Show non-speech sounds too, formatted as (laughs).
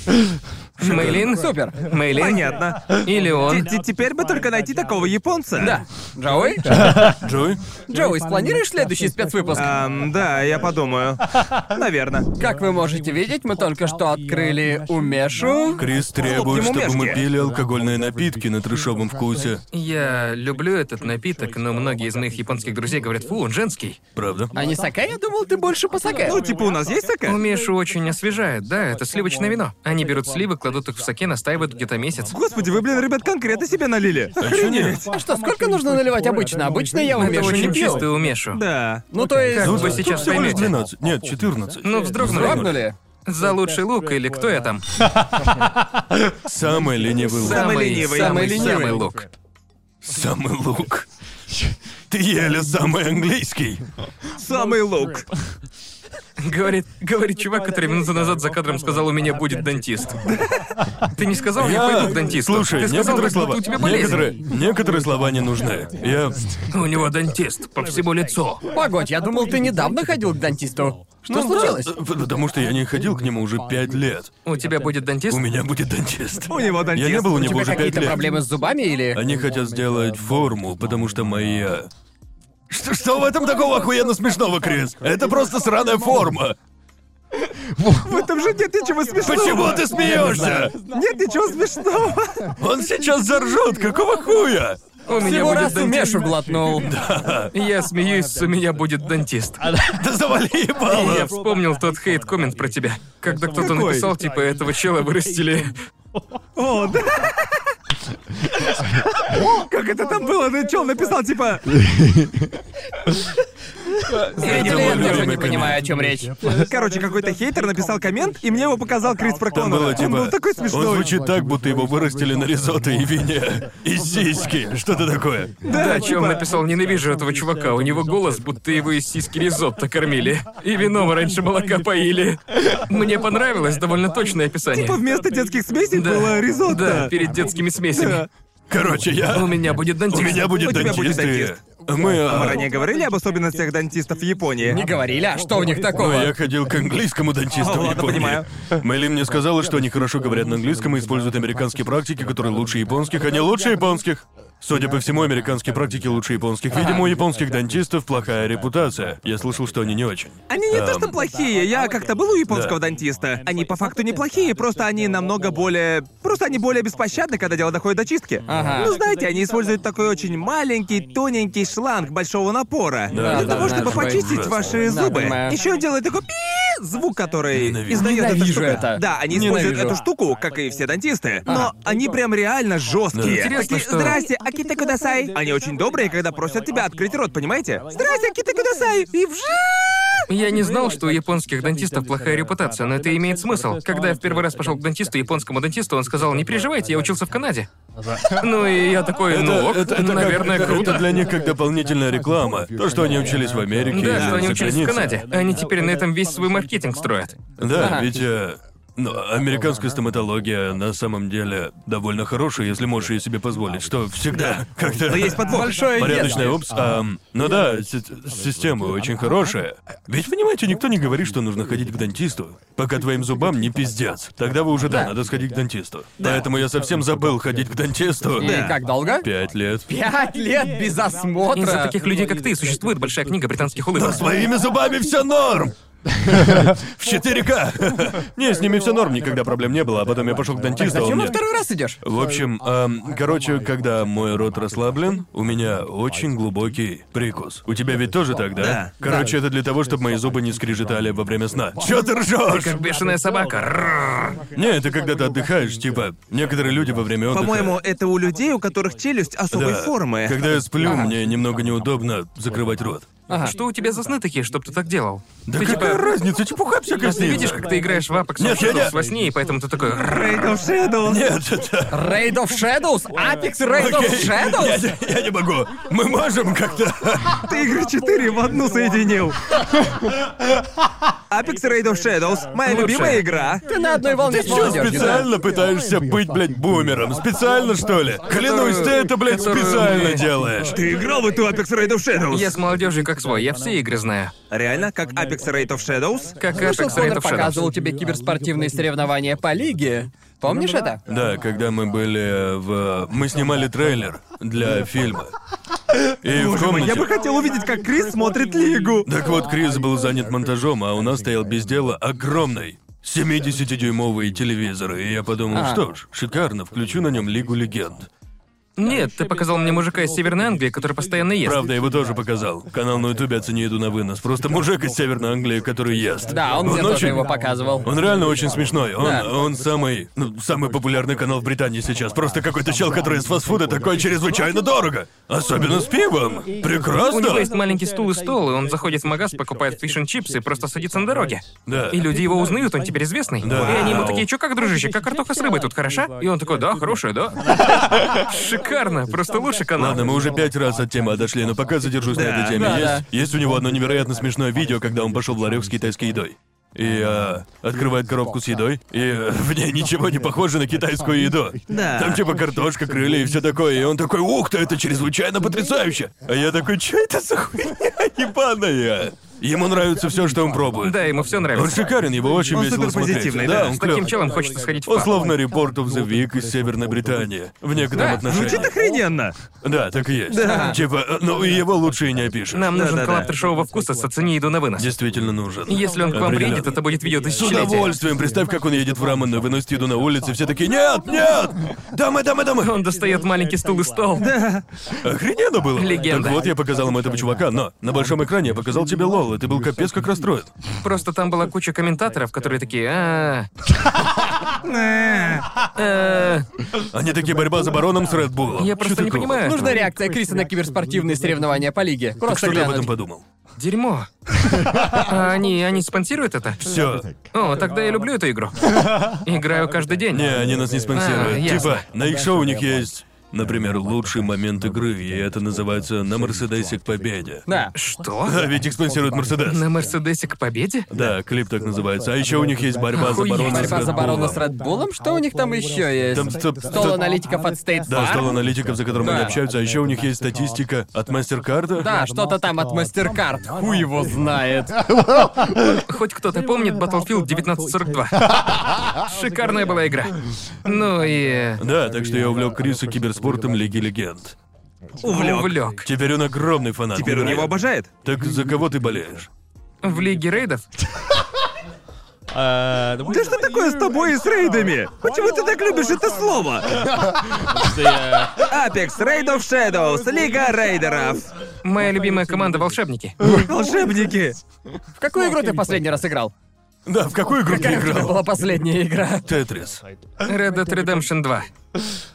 Мейлин? (laughs) Супер. Мейлин? Понятно. Или Т- он? т- Теперь бы только найти такого японца. Да. Джоуи? Джой? Джоуи, спланируешь следующий спецвыпуск? Эм, да, я подумаю. Наверное. Как вы можете видеть, мы только что открыли Умешу. Крис требует, ему чтобы мы мешки. пили алкогольные напитки на трешовом вкусе. Я люблю этот напиток, но многие из моих японских друзей говорят, фу, он женский. Правда? А не саке? Я думал, ты больше по саке. Ну, типа, у нас есть такая? Умешу очень освежает, да, это сливочное вино. Они берут сливы, кладут их в соке, настаивают где-то месяц. Господи, вы, блин, ребят, конкретно себе налили. нет? А что, сколько нужно наливать обычно? Обычно Это я умешу не ну, очень пью. чистую умешу. Да. Ну то есть... Как Ну, вы тут сейчас всего лишь поймете. 12. Нет, 14. Ну, вздрогнули. Дрогнули? За лучший лук или кто я там? (laughs) Самый ленивый лук. Самый ленивый. Самый, Самый ленивый. самый лук. Самый лук. Ты еле самый английский. Самый лук. Говорит, говорит чувак, который минуту назад за кадром сказал, у меня будет дантист. Ты не сказал, я пойду к дантисту. Слушай, Ты сказал, некоторые как будто слова... у тебя болезнь. Некоторые, некоторые слова не нужны. Я... У него дантист по всему лицу. Погодь, я думал, ты недавно ходил к дантисту. Что случилось? Э, Потому что я не ходил к нему уже пять лет. У тебя будет дантист? У меня будет дантист. У него Я Ну, дантист. не был у него У тебя уже пять какие-то лет. проблемы с зубами или... Они хотят сделать форму, потому что моя... Что, что в этом такого охуенно смешного, Крис? Это просто сраная форма. В этом же нет ничего смешного. Почему ты смеешься? Нет ничего смешного. Он сейчас заржет, какого хуя? А У меня Всего будет раз дантист. Умешу (laughs) глотнул. Я смеюсь, у меня будет дантист. А Да завали И Я ебало. вспомнил тот хейт-коммент про тебя. Когда кто-то Какой? написал, типа, этого чела вырастили. О, да. Как это там было? Ну, чел написал, типа... Зрители, мой я тоже любимый не понимаю, о коммент. чем речь. Короче, какой-то хейтер написал коммент, и мне его показал Крис Там Проктон. было Он типа... был такой Он смешной. звучит так, будто его вырастили на ризотто и вине. И сиськи. Что-то такое. Да, чем типа, написал, ненавижу этого чувака. У него голос, будто его из сиськи ризотто (laughs) кормили. И вином раньше молока поили. Мне понравилось довольно точное описание. Типа вместо детских смесей Да. было Да, ризотто. перед детскими смесями. Короче, У я... меня будет У дантист. меня будет У тебя будет дантист. и- Мы... Мы а, ранее говорили об особенностях дантистов в Японии. Не говорили, а что у них Ну, такого? я ходил к английскому дантисту Ладно, в Японии. понимаю. Мэйлин мне сказала, что они хорошо говорят на английском и используют американские практики, которые лучше японских, а не лучше японских. Судя по всему, американские практики лучше японских. Видимо, у японских дантистов плохая репутация. Я слышал, что они не очень. Они не то Эм, что плохие, я как-то был у японского дантиста. Они по факту неплохие, просто они намного более Просто они более беспощадны, когда дело доходит до чистки. Ага. Ну, знаете, они используют такой очень маленький, тоненький шланг большого напора. Да, для да, того, да, чтобы это почистить ужасно. ваши Да, зубы. понимаю. Еще делает такой пи звук, который Ненавижу. издает эта Ненавижу штука. это. Да, они используют Ненавижу. А, эту штуку, как и все дантисты. Но ну они прям реально Да. жесткие. Интересно, Такие, что- Здрасте, А Акита Кудасай. Они очень добрые, когда просят тебя открыть рот, понимаете? Здрасте, Акита Кудасай. И вжи! Я не знал, что у японских дантистов плохая репутация, но это имеет смысл. Когда я в первый раз пошел к дантисту, японскому дантисту, он сказал, не переживайте, я учился в Канаде. (laughs) Ну и я такой, ну ок, это, как- наверное, это- круто. это для них как дополнительная реклама. То, что они учились в Америке Да, или что они за учились в границей. Канаде. Они теперь на этом весь свой маркетинг строят. Да, ведь э, ну, американская стоматология на самом деле довольно хорошая, если можешь ее себе позволить, что всегда как-то... Но есть подвох. Большое Порядочная если. опс. ам, ну да, си- система очень хорошая. Ведь, понимаете, никто не говорит, что нужно ходить к дантисту, пока твоим зубам не пиздец. Тогда вы уже, да, надо сходить к дантисту. Поэтому я совсем забыл ходить к дантисту. И как долго? Пять лет. Пять лет без осмотра. Из-за таких людей, как ты, существует большая книга британских улыбок. С моими зубами все норм! В 4К! Не, с ними все норм, никогда проблем не было, а потом я пошел к дантисту, а он Зачем на мне... второй раз идешь? В общем, ам, короче, когда мой рот расслаблен, у меня очень глубокий прикус. У тебя ведь тоже так, да? Да. Короче, это для того, чтобы мои зубы не скрежетали во время сна. Чё ты ржешь? Как бешеная собака. Рррр. Не, это когда ты отдыхаешь, типа, некоторые люди во время отдыха... По-моему, это у людей, у которых челюсть особой Да. формы. Когда я сплю, мне немного неудобно закрывать рот. Что у тебя за сны такие, чтоб ты так делал? Да ты какая типа... разница, чепуха всякая а ты видишь, снится. как ты играешь в Apex Нет, я не- во сне, и поэтому ты такой... «Рррр». Raid of Shadows. Нет, это... Raid of Shadows? Apex Raid of Окей. Я, Shadows? не- я не могу. Мы можем как-то... Ты игры 4 в одну соединил. Apex Raid of Shadows. Моя любимая игра. Ты на одной волне с Чё, молодежью, да? специально пытаешься быть, блядь, бумером? Специально, что ли? Клянусь, ты это, блядь, Которую- специально делаешь. Ты играл в эту Apex Raid of Shadows? Я с молодежью как свой, я все игры знаю. Реально? Как Apex Raid of Shadows? Как Apex Слышал, Raid Ну Конор of Shadows. показывал тебе киберспортивные соревнования по лиге. Помнишь это? Да, когда мы были в... Мы снимали трейлер для фильма. И в комнате... Я бы хотел увидеть, как Крис смотрит Лигу. Так вот, Крис был занят монтажом, а у нас стоял без дела огромный 70-дюймовый телевизор. И я подумал, что ж, шикарно, включу на нем Лигу Легенд. Нет, ты показал мне мужика из Северной Англии, который постоянно ест. Правда, я его тоже показал. Канал на ютубе оцени иду на вынос. Просто мужик из Северной Англии, который ест. Да, он мне тоже очень- его показывал. Ну, Он реально очень смешной. Он, Да. он самый, ну, самый популярный канал в Британии сейчас. Просто какой-то чел, который из фастфуда такой чрезвычайно дорого. Особенно с пивом. У него есть Прекрасно. маленький стул и стол, и он заходит в магаз, покупает фиш чипсы и просто садится на дороге. Да. И люди его узнают, он теперь известный. Да. И они ему такие, чё как, дружище, как картоха с рыбой тут хороша? И он такой, да, хорошая, да. Шикарно, просто лучше канал. Ладно, мы уже пять раз от темы отошли, но пока задержусь на этой теме. Да, есть, да. есть у него одно невероятно смешное видео, когда он пошел в ларек с китайской едой. И а, открывает коробку с едой, и э, в ней ничего не похоже на китайскую еду. Да. Там типа картошка, крылья и все такое. И он такой, ух ты, это чрезвычайно потрясающе! А я такой, что это за хуйня ебаная? Ему нравится все, что он пробует. Да, ему все Он нравится. шикарен, его очень Он весело смотреть. суперпозитивный, да. Да, он С таким клёвый. челом хочется сходить в Он паб. словно репорт в The Week из Северной Британии. В некотором Да, отношении. Звучит охрененно. Да, так и есть. Типа, э, ну и его лучше и не опишешь. Нам нужен Да-да-да. коллап трешового вкуса с «Оцени еду на вынос». Действительно нужен. Если он к вам Определенно. приедет, это будет видео С тысячелетия. удовольствием. Представь, как он едет в раменную, выносит еду на улице, все такие «Нет, нет! Дамы, дамы, дамы!» Он достает маленький стул и стол. Охрененно было. Легенда. Так вот, я показал им этого чувака, но на большом экране я показал тебе Лол, и ты был капец как расстроен. Просто там была куча комментаторов, которые такие... «А, э, Они такие «Борьба за бароном с Red Bull». Я просто не понимаю. Нужна реакция Криса на киберспортивные соревнования по лиге. Просто Что ты об этом глянуть. подумал? Дерьмо. А они, они спонсируют это? Все. О, тогда я люблю эту игру. Играю каждый день. Не, они нас не А, спонсируют. ясно. типа, на их шоу у них есть, например, лучший момент игры, и это называется «На Мерседесе к победе». Да. Что? Да, А ведь их спонсирует Мерседес. На Мерседесе к победе? Да, клип так называется. А еще у них есть борьба за Охуеть. барона с Борьба за Red барона Bull'ом. с Рэдбулом? Что у них там еще Там есть? ст- ст- Стол аналитиков от State Да, Farm? стол аналитиков, за которым они общаются, а еще у них есть статистика от Мастеркарда. Да, что-то там от Мастеркард. Хуй его знает. Хоть кто-то помнит Battlefield 1942. (laughs) Шикарная была игра. Ну и... Да, так что я увлек Криса киберспортом Лиги Легенд. Увлек. Увлек. Теперь он огромный фанат. Теперь он его невероятно. обожает. Так за кого ты болеешь? В Лиге рейдов? Да Да что такое с тобой и с рейдами? Почему ты так любишь это слово? Апекс Рейдов Shadows, Лига Рейдеров. Моя любимая команда волшебники. Волшебники. В какую игру ты последний раз играл? Да, в какую игру ты Какая у тебя играл? была последняя игра? Тетрис. Red Dead Redemption 2.